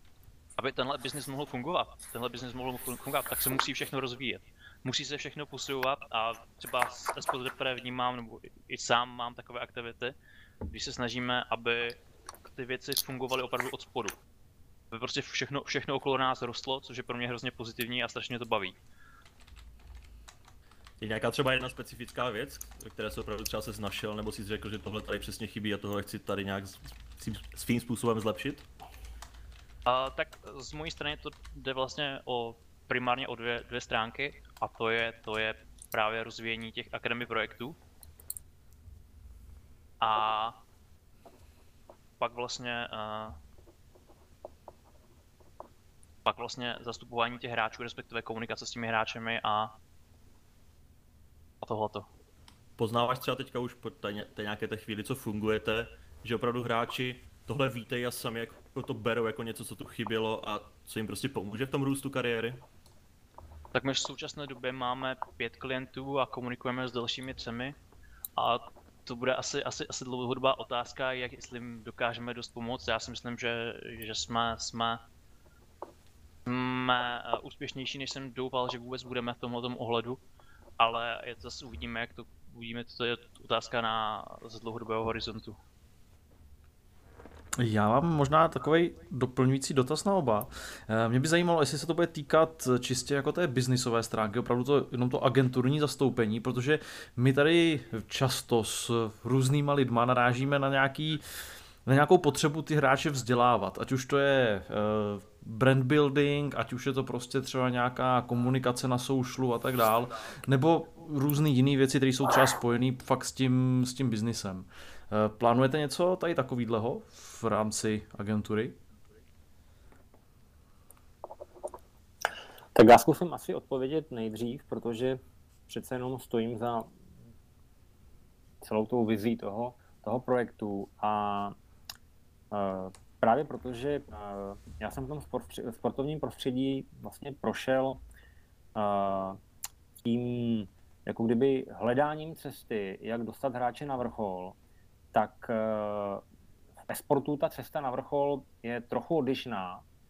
aby tenhle biznis mohl fungovat, tenhle biznis mohl fungovat, tak se musí všechno rozvíjet. Musí se všechno posilovat a třeba z které vnímám, nebo i- sám mám takové aktivity, když se snažíme, aby ty věci fungovaly opravdu od spodu. Aby prostě všechno, všechno okolo nás rostlo, což je pro mě hrozně pozitivní a strašně to baví. Je nějaká třeba jedna specifická věc, které se opravdu třeba se našel, nebo si řekl, že tohle tady přesně chybí a tohle chci tady nějak svým- způsobem zlepšit? A, tak z mojí strany to jde vlastně o primárně o dvě, dvě stránky a to je, to je právě rozvíjení těch akademy projektů. A pak vlastně uh, pak vlastně zastupování těch hráčů, respektive komunikace s těmi hráčemi a, a tohleto. Poznáváš třeba teďka už po té, té nějaké té chvíli, co fungujete, že opravdu hráči tohle vítejí a sami jako to berou jako něco, co tu chybělo a co jim prostě pomůže v tom růstu kariéry? Tak my v současné době máme pět klientů a komunikujeme s dalšími třemi. A to bude asi, asi, asi dlouhodobá otázka, jak jestli jim dokážeme dost pomoct. Já si myslím, že, že jsme, jsme, jsme eh, úspěšnější, než jsem doufal, že vůbec budeme v tomhle ohledu. Ale je to zase uvidíme, jak to uvidíme, to je otázka na z dlouhodobého horizontu. Já mám možná takový doplňující dotaz na oba. Eh, Mě by zajímalo, jestli se to bude týkat čistě jako té biznisové stránky, opravdu to jenom to agenturní zastoupení, protože my tady často s různýma lidma narážíme na nějaký na nějakou potřebu ty hráče vzdělávat, ať už to je eh, brand building, ať už je to prostě třeba nějaká komunikace na socialu a tak dál, nebo různé jiné věci, které jsou třeba spojené fakt s tím, s tím biznisem. Eh, Plánujete něco tady takovýhleho v rámci agentury? Tak já zkusím asi odpovědět nejdřív, protože přece jenom stojím za celou tou vizí toho, toho projektu a právě protože uh, já jsem v tom sport, sportovním prostředí vlastně prošel uh, tím jako kdyby hledáním cesty, jak dostat hráče na vrchol, tak v esportu ta cesta na vrchol je trochu odlišná.